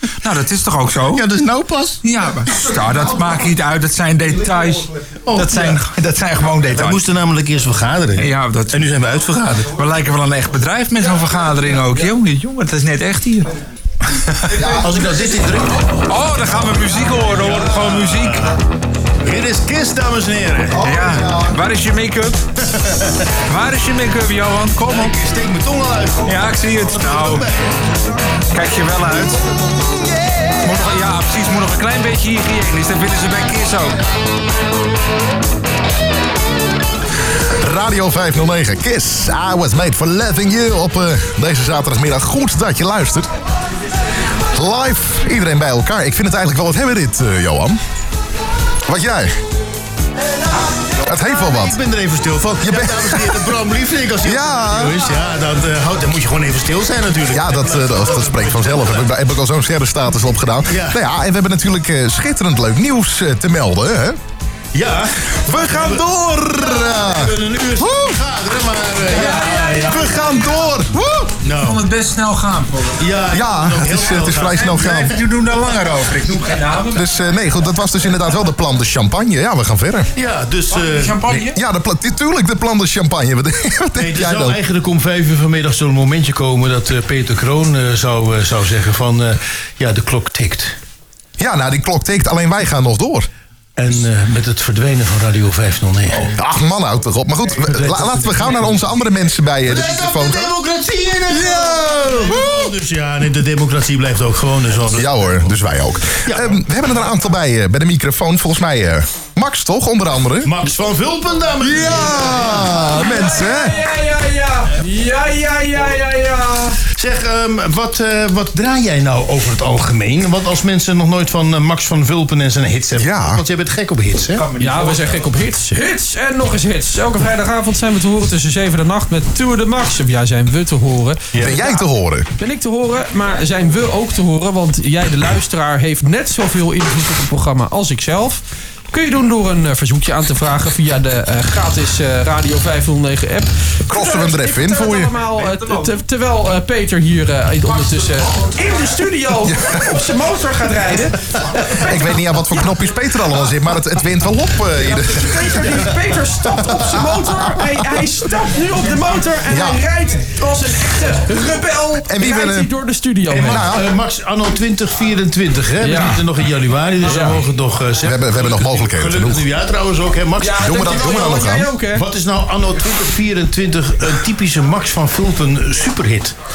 Nou, dat is toch ook zo? Ja, dat is nou pas. Ja, maar nou, dat maakt niet uit. Dat zijn details. Oh, Dat zijn, dat zijn gewoon We details. moesten namelijk eerst vergaderen. Ja, dat, En nu zijn we uitvergaderd. we lijken wel een echt bedrijf met zo'n vergadering ook. Jongen, jongen, het is net echt hier. Als ik nou dit in druk. Oh, dan gaan we muziek horen. Hoor gewoon muziek. Hier is Kist, dames en heren. Ja, waar is je make-up? Waar is je make-up, Johan? Kom op. Ik steek mijn tong al uit. Ja, ik zie het. Nou, kijk je wel uit. Moet nog- ja, precies. Moet nog een klein beetje hygiënisch. Dat vinden ze bij Kiss ook. Radio 509, Kiss. I was made for loving you op eh, deze zaterdagmiddag. Goed dat je luistert. Live, iedereen bij elkaar. Ik vind het eigenlijk wel wat hebben dit, eh, Johan. Wat jij? Het heeft wel Ik wat. ben er even stil van. Je bent- dames en heren, Bram Liefdink als hij Ja. op de radio is. Ja, dan, eh, houdt- dan moet je gewoon even stil zijn natuurlijk. Ja, dat, eh, dat, dat spreekt vanzelf. Heb ik, heb ik al zo'n sterrenstatus opgedaan. Ja. Nou ja, en we hebben natuurlijk eh, schitterend leuk nieuws eh, te melden. Hè? Ja. We gaan door! We hebben een uur Woe! vergaderen, maar... eh, ja, ja, ja. We gaan door! Woe! Nou, het best snel gaan, ja, Ja, nog het heel is, het is snel vrij gaan. snel gaan. Jullie doen daar langer over. Ik noem geen namen. Dus eh, nee, goed, dat was dus inderdaad wel de plan de champagne. Ja, we gaan verder. Ja, dus... eh, Champagne? Ja, de pla- natuurlijk de plan de champagne. Wat, wat Nee, denk er jij zou dan? eigenlijk om vijf uur vanmiddag zo'n momentje komen dat eh, Peter Kroon eh, zou, eh, zou zeggen van eh, ja, de klok tikt. Ja, nou, die klok tikt, alleen wij gaan nog door. En eh, met het verdwijnen van Radio 509. Ach man, houd toch op. Maar goed, we- la- laten we gauw naar onze andere mensen bij eh, de microfoon gaan. democratie in het Ja! Woe! Dus ja, nee, de democratie blijft ook gewoon. Dus wat- Oh. Ja hoor, dus wij ook. Ehm, we hebben er een aantal bij, eh, bij de microfoon. Volgens mij eh, Max, toch? Onder andere. Max van Vulpen, dames en heren. Ja, mensen. hè? Ja, ja, ja. Ja, ja, ja, ja, ja. Zeg, ehm, wat, eh, wat draai jij nou over het algemeen? Want als mensen nog nooit van eh, Max van Vulpen en zijn hits hebben... Ja. Want jij bent gek op hits, hè? Ja, we zijn gek op hits. Hits en nog eens hits. Elke vrijdagavond zijn we te horen tussen 7 en 8 met Tour de Max. Of ja, zijn we te horen. Ben jij te horen? Ben ik te horen, maar zijn we ook te horen. Want jij, de luisteraar, heeft net zoveel invloed op het programma als ik zelf. Kun je doen door een eh, verzoekje aan te vragen via de eh, gratis eh, Radio 509 app. Crossen we hem er even in voor je. Allemaal, eh, te- terwijl eh, Peter hier eh, ondertussen in de studio op zijn motor gaat rijden. Ik weet niet aan wat voor knopjes Peter allemaal zit, maar het, het wint wel op. eh, ieder- Peter, die- Peter stapt op zijn motor. Hij, hij stapt nu op de motor en Ja. hij rijdt als een echte rebel. En wie rijdt wil, eh, hij door de studio heen. Max, Nou ja. eh, Max anno 2024, hè? We Ja. zitten nog in januari, dus we Ja. mogen het nog eh, zeggen. hebben- we hebben nog mogelijkheden, Gelukkig genoeg. nieuwjaar trouwens ook, hè, Max? Ja, Doen we dat- dankjewel, doen we dat Johan. nog Jij aan? ook, hè? Wat is nou anno 2024 een typische Max van Vulpen superhit?